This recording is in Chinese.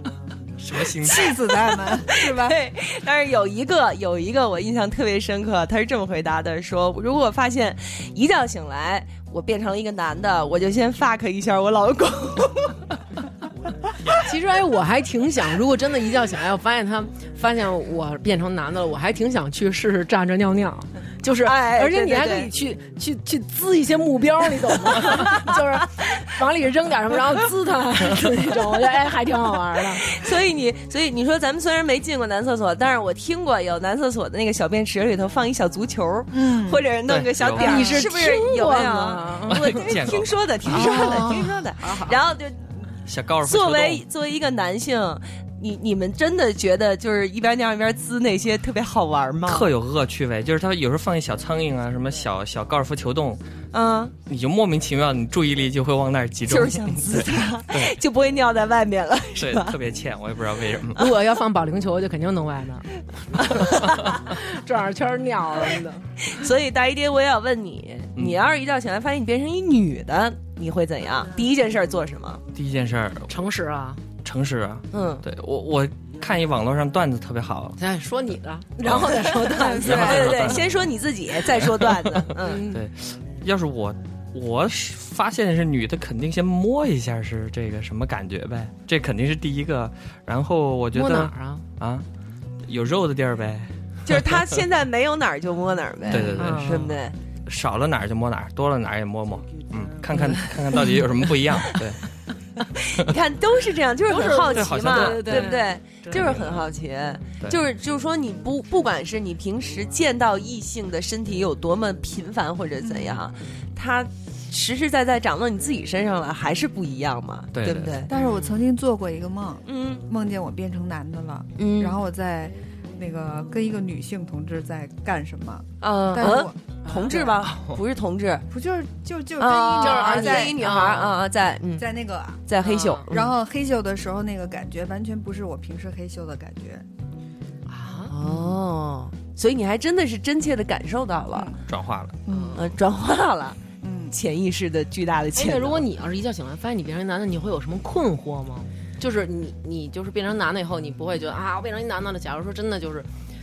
什么星座？气子弹们是吧？对，但是有一个有一个我印象特别深刻，他是这么回答的：说如果我发现一觉醒来我变成了一个男的，我就先 fuck 一下我老公。 其实哎，我还挺想，如果真的一觉醒来，我发现他发现我变成男的了，我还挺想去试试站着尿尿。就是，哎而且对你对还可对以去去去滋一些目标，你懂 吗？就是往里扔点什么，然后滋它的那种，我觉得哎还挺好玩的。所以你，所以你说咱们虽然没进过男厕所，但是我听过有男厕所的那个小便池里头放一小足球，嗯，或者是弄个小点对儿，有你是不是有没听过有嗯吗？哦我 见过听说的，听说的，听说的。然后就小高尔夫球作洞为嗯作为一个男性，你你们真的觉得就是一边尿一边滋那些特别好玩吗？特有恶趣味，就是他有时候放一小苍蝇啊，什么小小高尔夫球洞，嗯，你就莫名其妙，你注意力就会往那儿集中，就是想滋它对， 就不会尿在外面了， 是 对，吧？特别欠，我也不知道为什么。如果要放保龄球，就肯定弄外面， 转着圈儿尿什么的。所以大姨爹，我也要问你，嗯你要是一觉醒来发现你变成一女的，你会怎样？第一件事儿做什么？第一件事儿，诚实啊，诚实啊，嗯，对我我看一网络上段子特别好，咱哎说你的，然后再说段子。然后再对说对对，段子先说你自己，再说段子。嗯，对，要是我我是发现是女的，肯定先摸一下是这个什么感觉呗，这肯定是第一个。然后我觉摸哪得儿啊？啊，有肉的地儿呗，就是他现在没有哪儿就摸哪儿呗， 对对对嗯对不对？少了哪儿就摸哪儿，多了哪儿也摸摸，嗯，看看看看到底有什么不一样。 对，你看都是这样，就是很好对好奇像嘛，对对不对？就是很好奇，对就是就是说你不不管是你平时见到异性的身体有多么频繁或者怎样，啊他实实在在长到你自己身上了，还是不一样嘛，对不对对？但是我曾经做过一个梦，嗯梦见我变成男的了，嗯，然后我在那个跟一个女性同志在干什么，嗯但是嗯我，同志吧，不是同志，不就是就就跟啊，一女孩就是儿子在一女孩儿啊啊，在嗯在那个，在黑嗯袖，然后黑袖的时候那个感觉完全不是我平时黑袖的感觉，啊，哦，所以你还真的是真切的感受到了，转化了，嗯呃，转化了嗯，潜意识的巨大的哎，潜那能。如果你要是一觉醒来发现你变成男的，你会有什么困惑吗？就是你你就是变成男的以后，你不会觉得啊，我变成一男的了。假如说真的就是